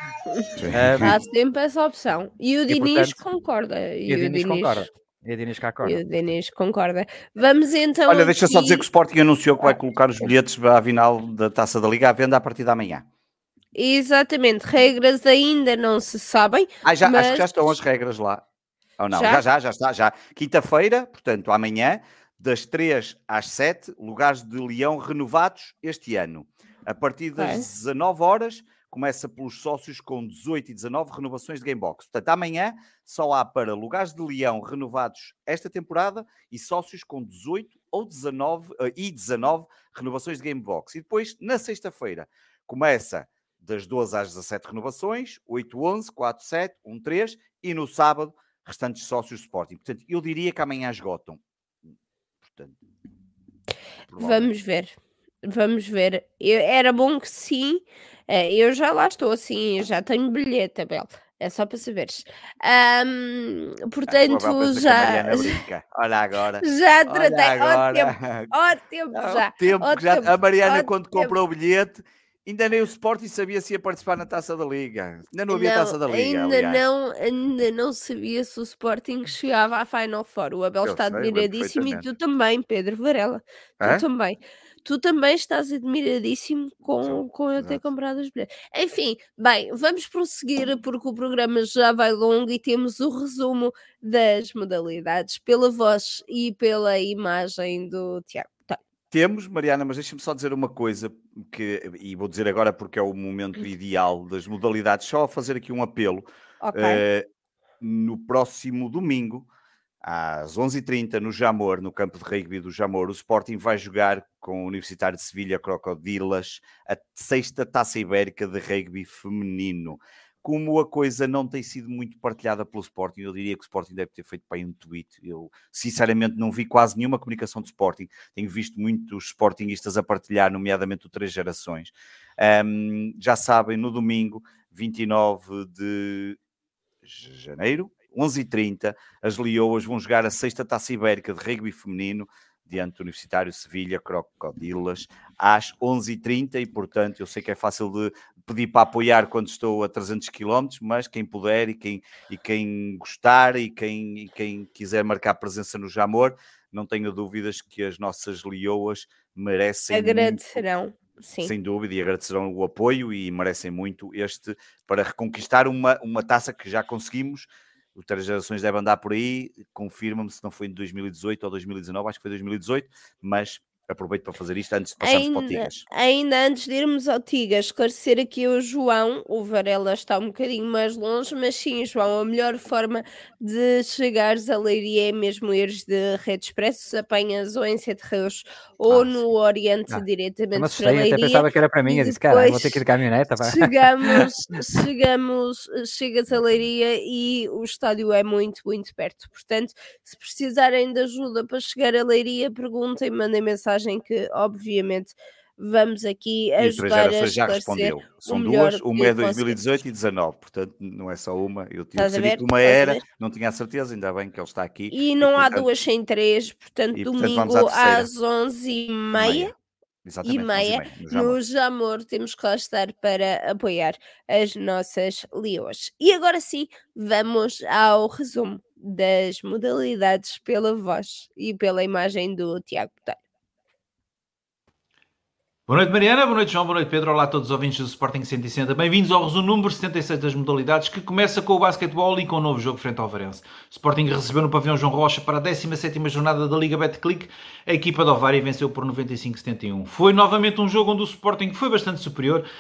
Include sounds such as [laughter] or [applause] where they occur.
Um, Há sempre essa opção. E o e, Diniz portanto, concorda. E, e o Diniz, Diniz concorda. E a Diniz concorda. E o Diniz concorda. Vamos então. Olha, deixa aqui... só dizer que o Sporting anunciou que vai colocar os bilhetes para a final da taça da Liga à venda a partir da manhã. Exatamente, regras ainda não se sabem. Ah, já, mas... acho que já estão as regras lá. Ou não? Já, já, já, já está. Já. Quinta-feira, portanto, amanhã, das 3 às 7, lugares de Leão renovados este ano. A partir das 19 horas, começa pelos sócios com 18 e 19 renovações de Gamebox. Portanto, amanhã só há para lugares de Leão renovados esta temporada e sócios com 18 ou 19 uh, e 19 renovações de Gamebox. E depois, na sexta-feira, começa das 12 às 17 renovações, 8, 11, 4, 7, 1, 3 e no sábado, restantes sócios Sporting. Portanto, eu diria que amanhã esgotam. Portanto, Vamos ver. Vamos ver. Eu, era bom que sim. Eh, eu já lá estou, assim, já tenho bilhete, Abel. É só para saberes. Um, ah, portanto, já. [laughs] Olha agora. Já tratei. Olha agora. Ó tempo, ó tempo [laughs] já. Tempo ó já. Tempo. A Mariana, quando tempo. comprou o bilhete, ainda nem o Sporting sabia se ia participar na taça da Liga. Ainda não havia não, taça da Liga. Ainda não, ainda não sabia se o Sporting chegava à Final Four. O Abel Eu está admiradíssimo e tu também, Pedro Varela. Tu também tu também estás admiradíssimo com, com eu ter comprado os bilhetes. Enfim, bem, vamos prosseguir porque o programa já vai longo e temos o resumo das modalidades pela voz e pela imagem do Tiago. Temos, Mariana, mas deixa-me só dizer uma coisa, que, e vou dizer agora porque é o momento hum. ideal das modalidades, só a fazer aqui um apelo. Okay. Uh, no próximo domingo, às 11h30 no Jamor, no campo de rugby do Jamor, o Sporting vai jogar com o Universitário de Sevilha Crocodilas a sexta taça ibérica de rugby feminino. Como a coisa não tem sido muito partilhada pelo Sporting, eu diria que o Sporting deve ter feito para um tweet. Eu, sinceramente, não vi quase nenhuma comunicação do Sporting. Tenho visto muitos Sportingistas a partilhar, nomeadamente o Três Gerações. Um, já sabem, no domingo, 29 de janeiro, 11h30, as Leoas vão jogar a sexta taça ibérica de rugby feminino diante do Universitário Sevilha Crocodilas às 11h30 e portanto eu sei que é fácil de pedir para apoiar quando estou a 300 km, mas quem puder e quem, e quem gostar e quem, e quem quiser marcar presença no Jamor, não tenho dúvidas que as nossas leoas merecem agradecerão muito, Sim. sem dúvida, e agradecerão o apoio e merecem muito este para reconquistar uma, uma taça que já conseguimos o Três Gerações deve andar por aí, confirma-me se não foi em 2018 ou 2019, acho que foi 2018, mas aproveito para fazer isto antes de passarmos ainda, para o Tigas. Ainda antes de irmos ao Tigas, esclarecer aqui o João, o Varela está um bocadinho mais longe, mas sim, João, a melhor forma de chegares a Leiria é mesmo ires de Rede Expresso, apanhas ou em Sete Rios ou ah, no Oriente ah, diretamente para Leiria. Até pensava que era para mim, eu disse, cara, vou ter que ir de caminhoneta. Chegamos, [laughs] chegamos, chegas a Leiria e o estádio é muito, muito perto, portanto, se precisarem de ajuda para chegar a Leiria, perguntem, mandem mensagem que, obviamente, vamos aqui ajudar a já respondeu. São duas, uma é 2018 e 19, portanto não é só uma. Eu tinha sabia que uma era, não tinha a certeza, ainda bem que ele está aqui. E não e, há duas sem três, portanto e, domingo às 11h30 e meia, no Jamor temos que lá estar para apoiar as nossas leões. E agora sim, vamos ao resumo das modalidades pela voz e pela imagem do Tiago Botelho. Boa noite, Mariana. Boa noite, João. Boa noite, Pedro. Olá a todos os ouvintes do Sporting 160. Bem-vindos ao resumo número 76 das modalidades, que começa com o basquetebol e com o novo jogo frente ao Varense. O Sporting recebeu no pavilhão João Rocha para a 17ª jornada da Liga Betclic. A equipa do Ovária venceu por 95-71. Foi novamente um jogo onde o Sporting foi bastante superior.